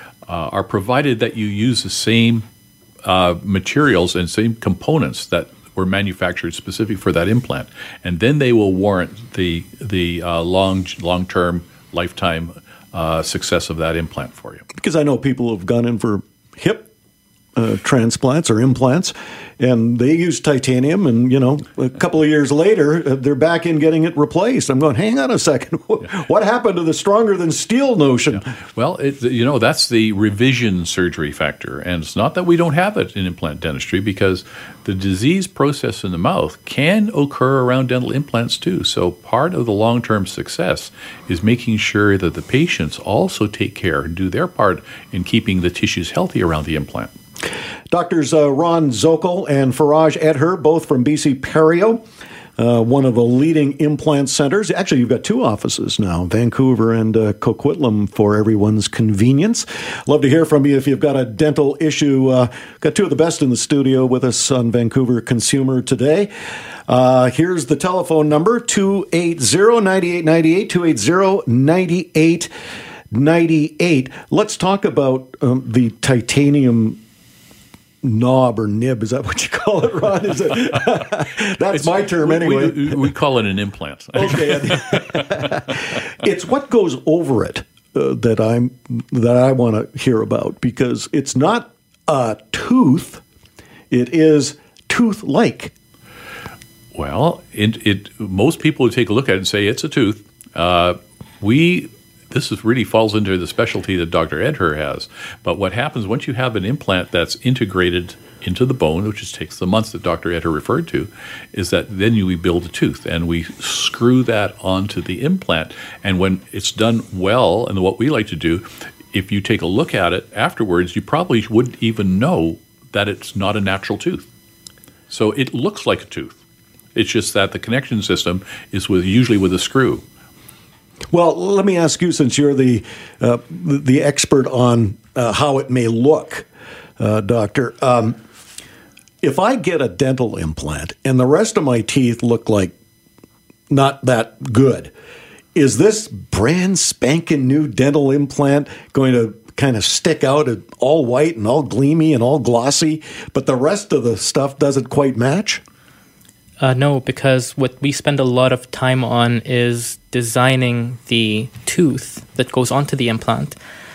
uh, are provided that you use the same uh, materials and same components that were manufactured specific for that implant. And then they will warrant the the uh, long long term lifetime uh, success of that implant for you. Because I know people who have gone in for hip uh, transplants or implants, and they use titanium. And you know, a couple of years later, uh, they're back in getting it replaced. I'm going, hang on a second, what happened to the stronger than steel notion? Yeah. Well, it, you know, that's the revision surgery factor, and it's not that we don't have it in implant dentistry because the disease process in the mouth can occur around dental implants too. So part of the long-term success is making sure that the patients also take care and do their part in keeping the tissues healthy around the implant. Doctors uh, Ron Zokol and Faraj Edher, both from BC Perio. Uh, one of the leading implant centers. Actually, you've got two offices now, Vancouver and uh, Coquitlam, for everyone's convenience. Love to hear from you if you've got a dental issue. Uh, got two of the best in the studio with us on Vancouver Consumer today. Uh, here's the telephone number 280 9898, 280 9898. Let's talk about um, the titanium knob or nib. Is that what you call it, Ron? Is it? That's my term anyway. We, we, call it an implant. okay. it's what goes over it uh, that I'm that I want to hear about because it's not a tooth; it is tooth-like. Well, it, it most people would take a look at it and say it's a tooth. Uh, we this is really falls into the specialty that Dr. Edher has. But what happens once you have an implant that's integrated into the bone, which takes the months that Dr. Edher referred to, is that then you, we build a tooth and we screw that onto the implant. And when it's done well, and what we like to do, if you take a look at it afterwards, you probably wouldn't even know that it's not a natural tooth. So it looks like a tooth. It's just that the connection system is with usually with a screw. Well, let me ask you, since you're the uh, the expert on uh, how it may look, uh, doctor. Um, if I get a dental implant and the rest of my teeth look like not that good, is this brand spanking new dental implant going to kind of stick out all white and all gleamy and all glossy, but the rest of the stuff doesn't quite match? Uh, no, because what we spend a lot of time on is designing the tooth that goes onto the implant